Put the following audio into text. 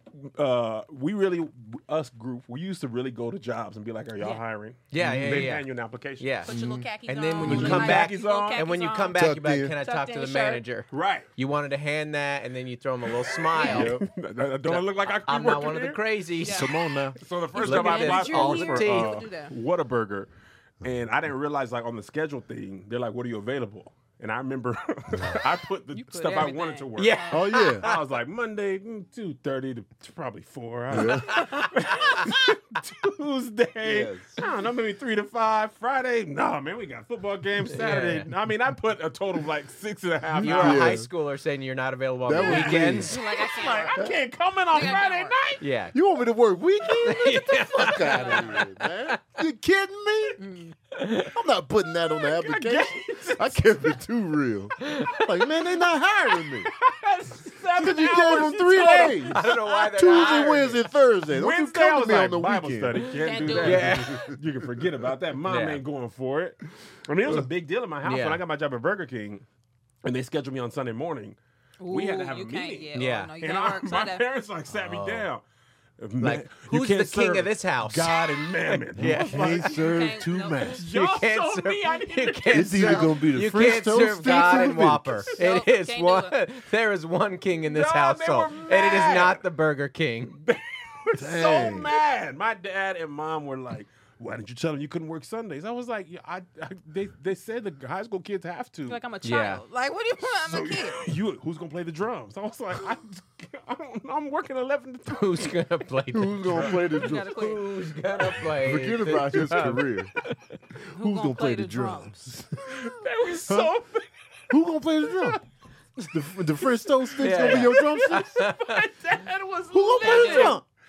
uh, we really, us group, we used to really go to jobs and be like, "Are y'all Yeah. hiring?" Yeah, yeah, They yeah, yeah. manual an application. Yeah. Put your little khakis And then on, when you your come nice back- little And And when you khakis come on. back, Tucked you're like, in. can I Tucked talk in to the your shirt. manager? Right. You wanted to hand that, and then you throw him a little smile. Yeah. Don't I look like I could be I'm not working one of the here? crazies. Yeah. Come on now. So the first Look time I at this applied for was all for teeth. uh, Do that. Whataburger, and I didn't realize like on the schedule thing, they're like, "What are you available?" And I remember I put the You put stuff I wanted everything. to work. Yeah. Oh, yeah. I was like Monday, mm, two thirty to probably four. I don't know. Tuesday, Yes. I don't know, maybe three to five. Friday, no man, we got football game Saturday. Yeah. I mean, I put a total of like six and a half You hours. are a Yeah. high schooler saying you're not available on That was the weekends. Like, I It's can't Like work. I can't come in on Yeah, I Friday can't work. night. Yeah. You want me to work weekend? Yeah. Fuck out of here, man. You kidding me? I'm not putting that on the application. I kept it too real. Like, man, they not hiring me. Because you gave them three days. I don't know why that. Tuesday, Wednesday, Thursday. Don't you Wednesday, I come was to me like, on the Bible weekend. study. Can't, Can't do, do that. it. you can forget about that. Mom Yeah. ain't going for it. I mean, it was a big deal in my house Yeah. when I got my job at Burger King, and they scheduled me on Sunday morning. We had to Ooh, have a you can't- meeting. Yeah. Yeah. Oh, no, you and can't I- work my Sunday. parents like sat me down. Ma- Oh. Like, you who's the can't king serve of this house? God and mammon. I Yeah. was like, Can't serve can't- two no. masters. You Y'all can't showed serve, me I you didn't. can't It's either serve- gonna be the you French can't toast serve sticks God or and the Whopper. Nope, It is can't do one. it. There is one king in this Nah, they were household, and it is mad. not the Burger King. so Dang. mad. My dad and mom were like, "Why didn't you tell them you couldn't work Sundays?" I was like, yeah, I, I, "They they said the high school kids have to." Like I'm a Yeah. child. Like what do you want? I'm a kid. you who's gonna play the drums? I was like, I, I don't know. I'm working eleven to three. Who's gonna play? The, Who's gonna play the You gotta drums? quit. who's gonna play? Forget the about his drum? career. Who's gonna play the drums? They were so Who gonna play the drum? The, the French toast sticks Yeah, gonna yeah. be your drumsticks? my dad was Who gonna play the livid. drum?